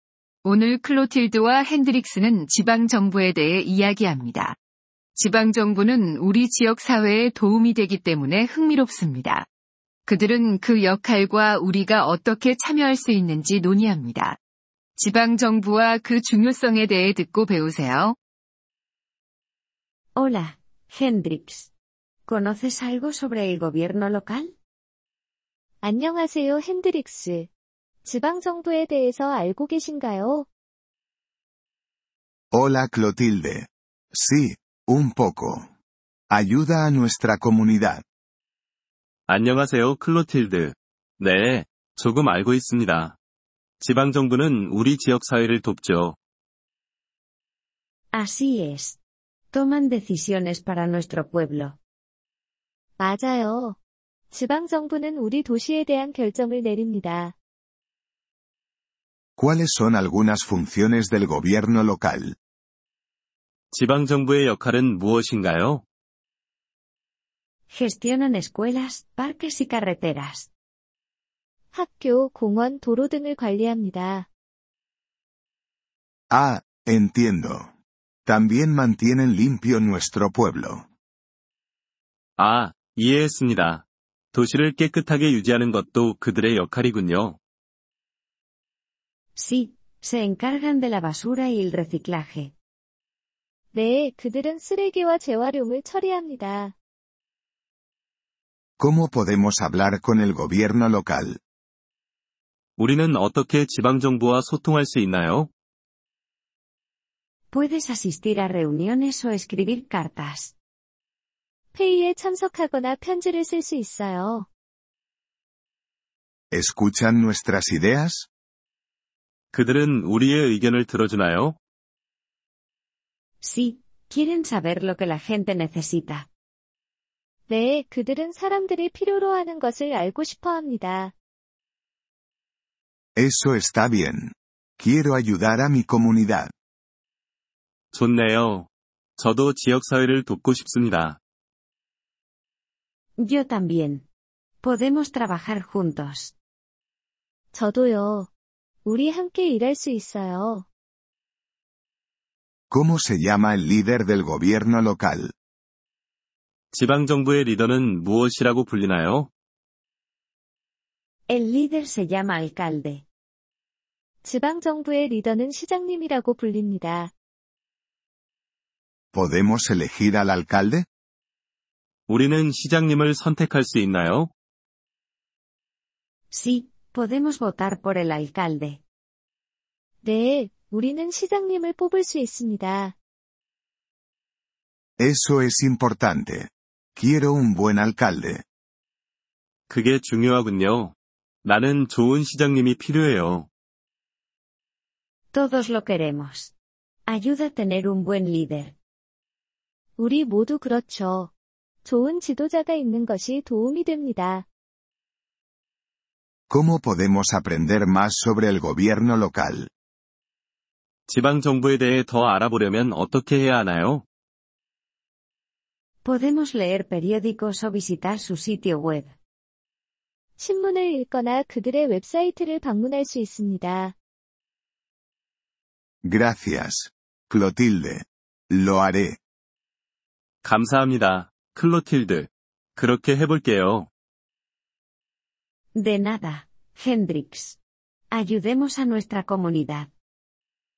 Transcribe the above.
오늘 클로틸드와 핸드릭스는 지방정부에 대해 이야기합니다. 지방정부는 우리 지역사회에 도움이 되기 때문에 흥미롭습니다. 그들은 그 역할과 우리가 어떻게 참여할 수 있는지 논의합니다. 지방정부와 그 중요성에 대해 듣고 배우세요. Hola, Hendrix. ¿Conoces algo sobre el gobierno local? 안녕하세요, 핸드릭스. 지방정부에 대해서 알고 계신가요? Hola Clotilde. Sí, un poco. Ayuda a nuestra comunidad. 안녕하세요, 클로틸드. 네, 조금 알고 있습니다. 지방정부는 우리 지역사회를 돕죠. Así es. Toman decisiones para nuestro pueblo. 맞아요. 지방정부는 우리 도시에 대한 결정을 내립니다. ¿Cuáles son algunas funciones del gobierno local? 지방정부의 역할은 무엇인가요? Gestionan escuelas, parques y carreteras. 학교, 공원, 도로 등을 관리합니다. Ah, entiendo. También mantienen limpio nuestro pueblo. 아, 이해했습니다. 도시를 깨끗하게 유지하는 것도 그들의 역할이군요. Sí, se encargan de la basura y el reciclaje. 네, 그들은 쓰레기와 재활용을 처리합니다. ¿Cómo podemos hablar con el gobierno local? 우리는 어떻게 지방정부와 소통할 수 있나요? Puedes asistir a reuniones o escribir cartas. 회의에 참석하거나 편지를 쓸 수 있어요. ¿Escuchan nuestras ideas? 그들은 우리의 의견을 들어주나요? Sí, quieren saber lo que la gente necesita. 네, 그들은 사람들이 필요로 하는 것을 알고 싶어 합니다. Eso está bien. Quiero ayudar a mi comunidad. 좋네요. 저도 지역사회를 돕고 싶습니다. Yo también. Podemos trabajar juntos. 저도요. 우리 함께 일할 수 있어요. ¿Cómo se llama el líder del gobierno local? 지방정부의 리더는 무엇이라고 불리나요? El líder se llama alcalde. 지방정부의 리더는 시장님이라고 불립니다. ¿Podemos elegir al alcalde? 우리는 시장님을 선택할 수 있나요? Sí, podemos votar por el alcalde. 네, 우리는 시장님을 뽑을 수 있습니다. Eso es importante. Quiero un buen alcalde. 그게 중요하군요. 나는 좋은 시장님이 필요해요. Todos lo queremos. Ayuda a tener un buen líder. 우리 모두 그렇죠. 좋은 지도자가 있는 것이 도움이 됩니다. ¿Cómo podemos aprender más sobre el gobierno local? 지방정부에 대해 더 알아보려면 어떻게 해야 하나요? Podemos leer periódicos o visitar su sitio web. 신문을 읽거나 그들의 웹사이트를 방문할 수 있습니다. Gracias. Clotilde. Lo haré. 감사합니다, 클로틸드. 그렇게 해볼게요. De nada, Hendrix. Ayudemos a nuestra comunidad.